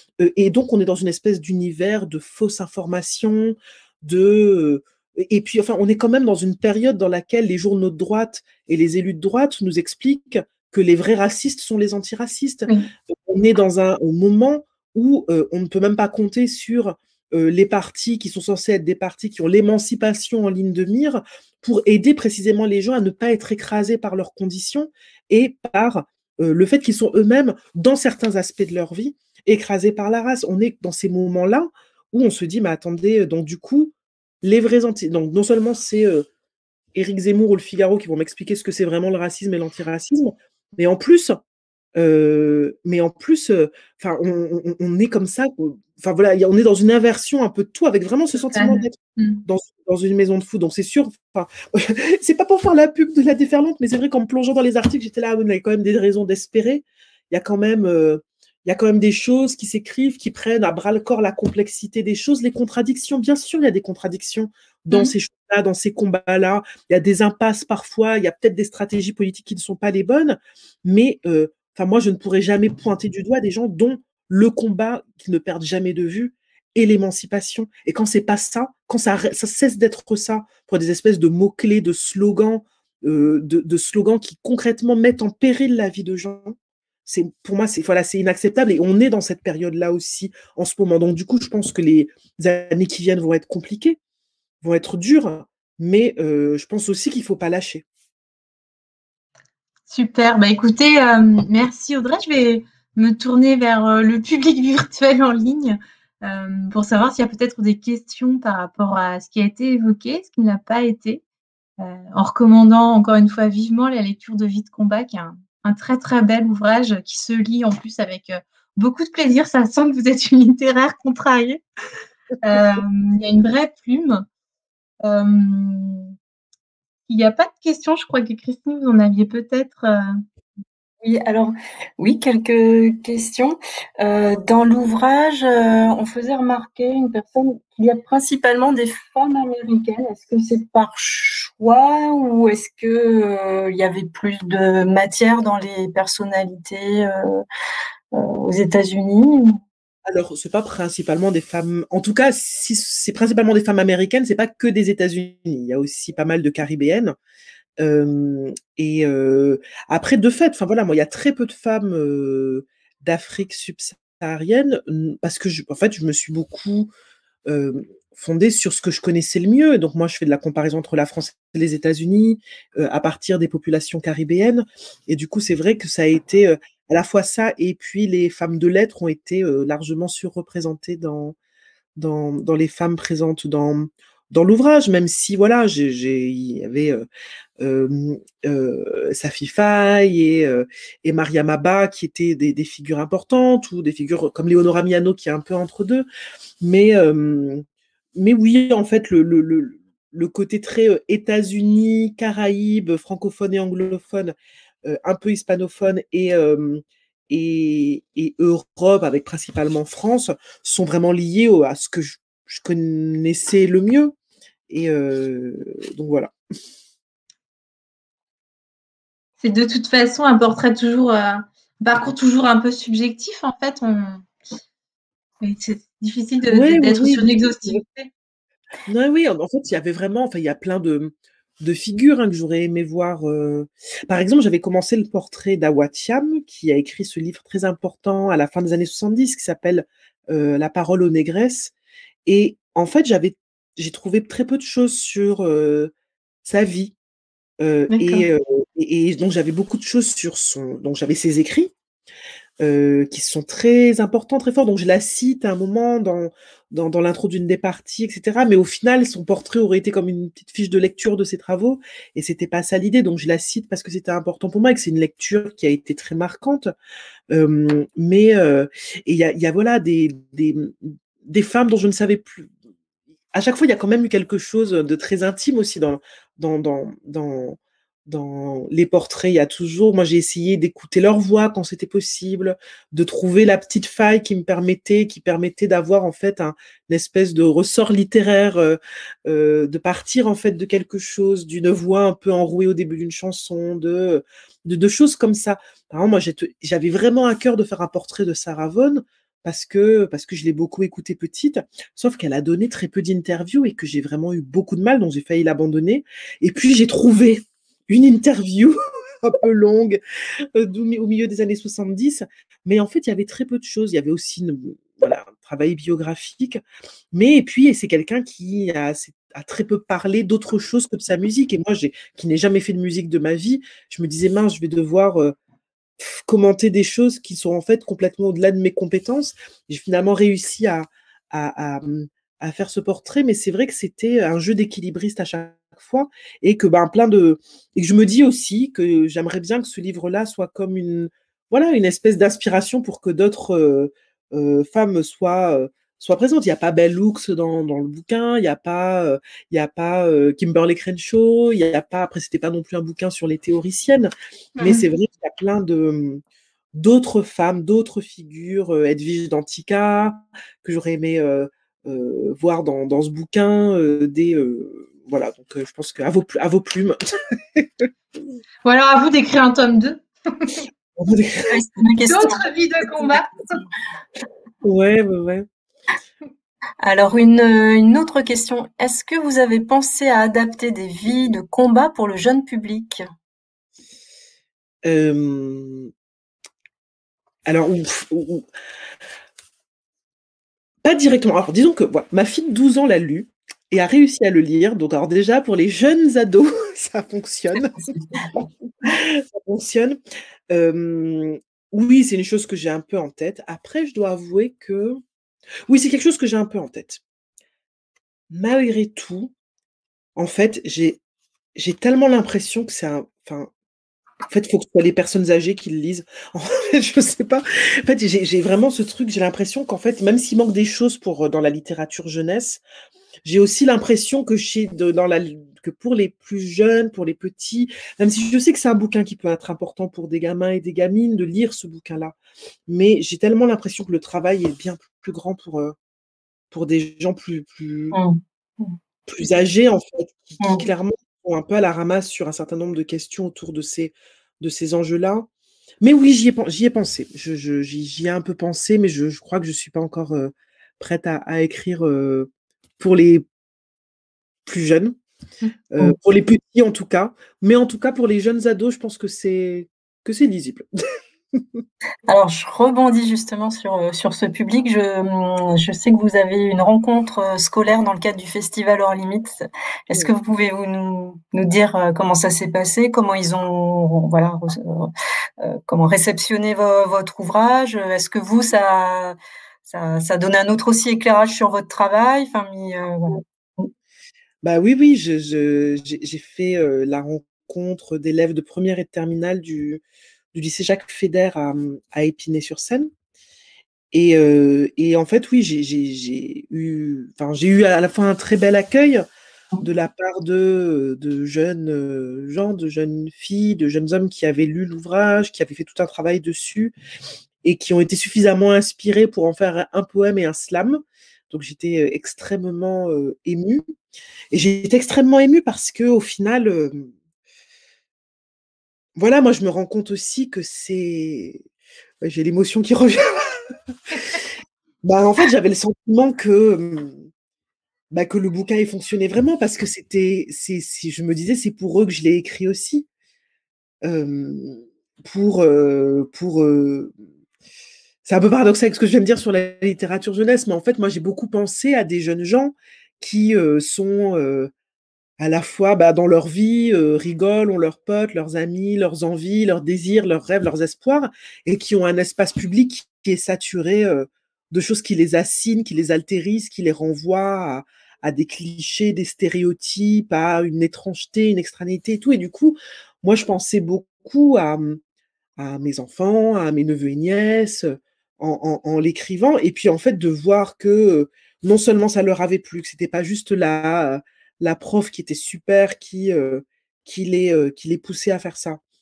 euh, et donc on est dans une espèce d'univers de fausses informations, de et puis, enfin, on est quand même dans une période dans laquelle les journaux de droite et les élus de droite nous expliquent que les vrais racistes sont les antiracistes. On est dans un, moment où euh, on ne peut même pas compter sur euh, les partis qui sont censés être des partis qui ont l'émancipation en ligne de mire pour aider précisément les gens à ne pas être écrasés par leurs conditions et par euh, le fait qu'ils sont eux-mêmes, dans certains aspects de leur vie, écrasés par la race. On est dans ces moments-là où on se dit, mais attendez, donc du coup, les vrais anti... Donc non seulement c'est Éric Zemmour ou le Figaro qui vont m'expliquer ce que c'est vraiment le racisme et l'antiracisme, mais en plus, euh, mais en plus, enfin, on, est comme ça. Enfin voilà, on est dans une inversion un peu de tout, avec vraiment ce sentiment d'être mmh. dans, une maison de fou. Donc c'est sûr. c'est pas pour faire la pub de la déferlante, mais c'est vrai qu'en me plongeant dans les articles, j'étais là, on avait quand même des raisons d'espérer. Il y a quand même, il y a quand même des choses qui s'écrivent, qui prennent à bras le corps la complexité des choses, les contradictions. Bien sûr, il y a des contradictions dans mmh. ces choses-là, dans ces combats-là. Il y a des impasses parfois, il y a peut-être des stratégies politiques qui ne sont pas les bonnes, mais euh, enfin moi, je ne pourrais jamais pointer du doigt des gens dont le combat, qui ne perdent jamais de vue, est l'émancipation. Et quand c'est pas ça, quand ça, cesse d'être ça, pour des espèces de mots-clés, de slogans, euh, de, slogans qui concrètement mettent en péril la vie de gens, c'est pour moi c'est voilà inacceptable et on est dans cette période là aussi en ce moment donc du coup je pense que les années qui viennent vont être compliquées vont être dures, mais euh, je pense aussi qu'il faut pas lâcher. Super. Bah, écoutez, euh, merci Audrey. Je vais me tourner vers euh, le public virtuel en ligne pour savoir s'il y a peut-être des questions par rapport à ce qui a été évoqué, ce qui n'a pas été, en recommandant encore une fois vivement la lecture de Vie de combat, qui est un, très très bel ouvrage qui se lit en plus avec beaucoup de plaisir. Ça sent que vous êtes une littéraire contrariée. Il y a une vraie plume. Euh, il n'y a pas de questions, je crois que Christine, vous en aviez peut-être. Euh, oui, alors oui, quelques questions. Euh, dans l'ouvrage, on faisait remarquer une personne qu'il y a principalement des femmes américaines. Est-ce que c'est par choix ou est-ce que il y avait plus de matière dans les personnalités aux États-Unis alors, c'est pas principalement des femmes. En tout cas, si c'est principalement des femmes américaines, c'est pas que des États-Unis. Il y a aussi pas mal de caribéennes. et après, de fait, voilà, moi, il y a très peu de femmes d'Afrique subsaharienne parce que, je, en fait, je me suis beaucoup fondée sur ce que je connaissais le mieux. Donc, moi, je fais de la comparaison entre la France et les États-Unis à partir des populations caribéennes. Et du coup, c'est vrai que ça a été à la fois ça et puis les femmes de lettres ont été euh, largement surreprésentées dans, dans, les femmes présentes dans, dans l'ouvrage, même si voilà, il y avait euh, euh, Safi Faye et, et Maria Maba qui étaient des, figures importantes ou des figures comme Léonora Miano qui est un peu entre deux, mais mais oui, en fait, le, le, le, le côté très États-Unis, Caraïbes, francophone et anglophone un peu hispanophone et, euh, et, et, Europe, avec principalement France, sont vraiment liés à ce que je, connaissais le mieux. Et euh, donc voilà. C'est de toute façon un portrait toujours, un parcours toujours un peu subjectif en fait. On... C'est difficile d'être sur une exhaustivité. oui, en fait, il y avait vraiment, enfin, il y a plein de, de figures hein, que j'aurais aimé voir. Euh. Par exemple, j'avais commencé le portrait d'Awatiam, qui a écrit ce livre très important à la fin des années 70 qui s'appelle euh, La parole aux négresses. Et en fait, j'avais, j'ai trouvé très peu de choses sur euh, sa vie. Et, et, donc, j'avais beaucoup de choses sur son. Donc, j'avais ses écrits. Qui sont très importants, très forts. Donc, je la cite à un moment dans, dans, l'intro d'une des parties, etc. Mais au final, son portrait aurait été comme une petite fiche de lecture de ses travaux, et c'était pas ça l'idée. Donc je la cite parce que c'était important pour moi et que c'est une lecture qui a été très marquante. Euh, mais euh, il y a, y a, voilà des, des, des femmes dont je ne savais plus. À chaque fois, il y a quand même eu quelque chose de très intime aussi dans dans dans dans dans les portraits, il y a toujours, moi j'ai essayé d'écouter leur voix quand c'était possible, de trouver la petite faille qui me permettait, qui permettait d'avoir en fait un, une espèce de ressort littéraire, euh, euh, de partir en fait de quelque chose, d'une voix un peu enrouée au début d'une chanson, de, de, de, choses comme ça. Par exemple, moi j'avais vraiment à cœur de faire un portrait de Sarah Vaughan parce que, parce que je l'ai beaucoup écoutée petite, sauf qu'elle a donné très peu d'interviews et que j'ai vraiment eu beaucoup de mal, donc j'ai failli l'abandonner. Et puis j'ai trouvé une interview un peu longue euh, au milieu des années 70, mais en fait, il y avait très peu de choses. Il y avait aussi un travail biographique, mais et puis c'est quelqu'un qui a, très peu parlé d'autre chose que de sa musique. Et moi, qui n'ai jamais fait de musique de ma vie, je me disais, mince, je vais devoir euh, commenter des choses qui sont en fait complètement au-delà de mes compétences. J'ai finalement réussi à, à, à, faire ce portrait, mais c'est vrai que c'était un jeu d'équilibriste à chaque fois et que ben plein de et que je me dis aussi que j'aimerais bien que ce livre-là soit comme une voilà une espèce d'inspiration pour que d'autres euh, euh, femmes soient euh, soient présentes. Il n'y a pas Belle Hooks dans, dans le bouquin, il n'y a pas euh, il y a pas euh, Kimberly Crenshaw, il n'y a pas après c'était pas non plus un bouquin sur les théoriciennes, mmh. mais c'est vrai qu'il y a plein de d'autres femmes, d'autres figures, euh, Edwige d'Antica, que j'aurais aimé voir dans, dans, ce bouquin, des voilà, donc euh, je pense qu'à vos, à vos plumes. Ou alors à vous d'écrire un tome 2. D'autres vies de combat. ouais, ouais, ouais. Alors, une, une autre question. Est-ce que vous avez pensé à adapter des vies de combat pour le jeune public? Euh... Alors, ouf, ouf. pas directement. Alors, disons que voilà, ma fille de 12 ans l'a lu et a réussi à le lire. Donc, alors déjà, pour les jeunes ados, ça fonctionne. ça fonctionne. Euh, oui, c'est une chose que j'ai un peu en tête. Après, je dois avouer que... Oui, c'est quelque chose que j'ai un peu en tête. Malgré tout, en fait, j'ai, j'ai tellement l'impression que c'est un... Enfin, en fait, il faut que ce soit les personnes âgées qui le lisent. En fait, je sais pas. En fait, j'ai, j'ai vraiment ce truc, j'ai l'impression qu'en fait, même s'il manque des choses pour, dans la littérature jeunesse, j'ai aussi l'impression que, chez, de, dans la, que pour les plus jeunes, pour les petits, même si je sais que c'est un bouquin qui peut être important pour des gamins et des gamines de lire ce bouquin-là, mais j'ai tellement l'impression que le travail est bien plus grand pour, euh, pour des gens plus, plus, mmh. plus âgés, en fait, qui, qui, mmh. clairement sont un peu à la ramasse sur un certain nombre de questions autour de ces, de ces enjeux-là. Mais oui, j'y ai, j'y ai pensé. Je, je, j'y ai un peu pensé, mais je, je crois que je ne suis pas encore euh, prête à, à écrire euh, pour les plus jeunes, mmh. euh, pour les petits en tout cas, mais en tout cas pour les jeunes ados, je pense que c'est que c'est lisible. Alors, je rebondis justement sur, euh, sur ce public. Je, mmh, je, sais que vous avez une rencontre euh, scolaire dans le cadre du festival Hors Limites. Est-ce que vous pouvez vous nous, nous dire comment ça s'est passé, comment ils ont voilà, euh, comment réceptionné vo votre ouvrage? Est-ce que vous, ça, ça, donne un autre aussi éclairage sur votre travail enfin, euh. Bah oui, oui, j'ai fait euh, la rencontre d'élèves de première et de terminale du, lycée Jacques Fédère à, Épinay-sur-Seine. Et, euh, et, en fait, oui, j'ai eu, enfin, j'ai eu à la fois un très bel accueil de la part de jeunes gens, de jeunes filles, de jeunes hommes qui avaient lu l'ouvrage, qui avaient fait tout un travail dessus et qui ont été suffisamment inspirés pour en faire un poème et un slam. Donc j'étais extrêmement euh, émue. Et été extrêmement émue parce que au final, euh, voilà, moi je me rends compte aussi que c'est. J'ai l'émotion qui revient. bah, en fait, j'avais le sentiment que, bah, que le bouquin ait fonctionné vraiment parce que c'était. Si je me disais, c'est pour eux que je l'ai écrit aussi. Euh, pour. pour c'est un peu paradoxal avec ce que je viens de dire sur la littérature jeunesse, mais en fait, moi, j'ai beaucoup pensé à des jeunes gens qui euh, sont euh, à la fois bah, dans leur vie, euh, rigolent, ont leurs potes, leurs amis, leurs envies, leurs désirs, leurs rêves, leurs espoirs, et qui ont un espace public qui est saturé de choses qui les assignent, qui les altérisent, qui les renvoient à, des clichés, des stéréotypes, à une étrangeté, une extranéité et tout. Et du coup, moi, je pensais beaucoup à mes enfants, à mes neveux et nièces, en, l'écrivant, et puis en fait de voir que non seulement ça leur avait plu, que c'était pas juste la, la prof qui était super, qui, euh, qui les, euh, qui les poussait à faire ça.